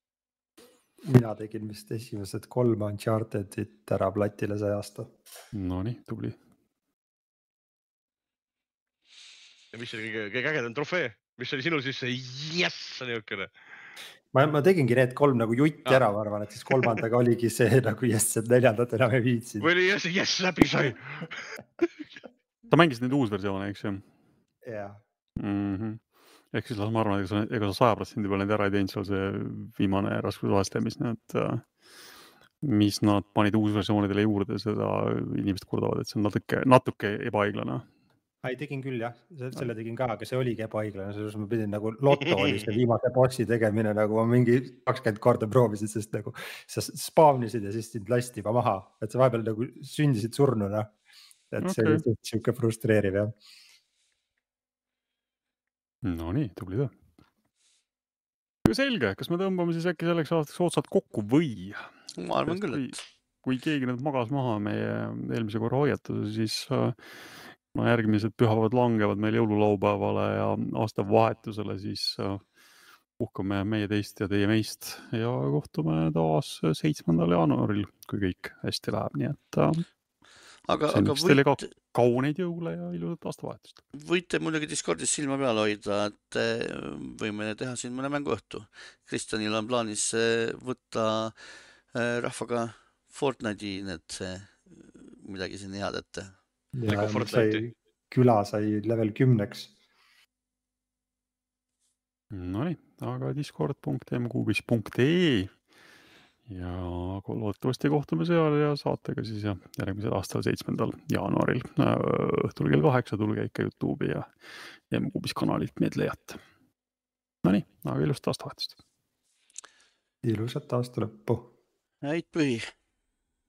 mina tegin vist esimesed kolm Unchartedit ära platile see aasta. Nonii, tubli. ja mis oli kõige, kõige ägedam trofee, mis oli sinu siis see jess niisugune? ma, ma tegingi need kolm nagu jutti Aa. ära, ma arvan, et siis kolmandaga oligi see nagu jess, et neljandat enam ei viitsinud. või oli jess, jess läbi sai? sa mängisid neid uusversioone, eks ju jah, mm -hmm.? ehk siis las ma arvan, ega sa, ega sa saja protsendi peale neid ära ei teinud, seal see viimane raskusaste, mis need, mis nad panid uusversioonidele juurde, seda inimesed kurdavad, et see on natuke, natuke ebaõiglane. ei tegin küll jah, selle tegin ka, aga see oligi ebaõiglane, selles mõttes ma pidin nagu loto oli see viimase bossi tegemine nagu ma mingi kakskümmend korda proovisin, sest nagu sa spaamnisid ja siis sind lasti juba maha, et sa vahepeal nagu sündisid surnuna. Et see oli suht sihuke frustreeriv jah. Nonii, tubli töö. selge, kas me tõmbame siis äkki selleks aastaks otsad kokku või? ma arvan küll, kui, et kui keegi nüüd magas maha meie eelmise korra hoiatuse, siis äh, kuna järgmised pühapäevad langevad meil jõululaupäevale ja aastavahetusele, siis äh, puhkame meie teist ja teie meist ja kohtume taas seitsmendal jaanuaril, kui kõik hästi läheb, nii et äh, aga, aga üks teile ka- võite, kauneid jõule ja ilusat aastavahetust. võite muidugi Discordis silma peal hoida, et eh, võime teha siin mõne mänguõhtu. Kristjanil on plaanis eh, võtta eh, rahvaga Fortnite'i need eh, midagi siin head ette. ja Nagu küla sai level kümneks. Nonii, aga discord.mkuubis.ee ja loodetavasti kohtume seal ja saatega siis jah, järgmisel aastal, seitsmendal jaanuaril äh, õhtul kell kaheksa, tulge ikka Youtube'i ja mkuubis kanalilt meid leiate. Nonii, aga ilusat aastavahetust. ilusat aasta lõppu. häid pühi.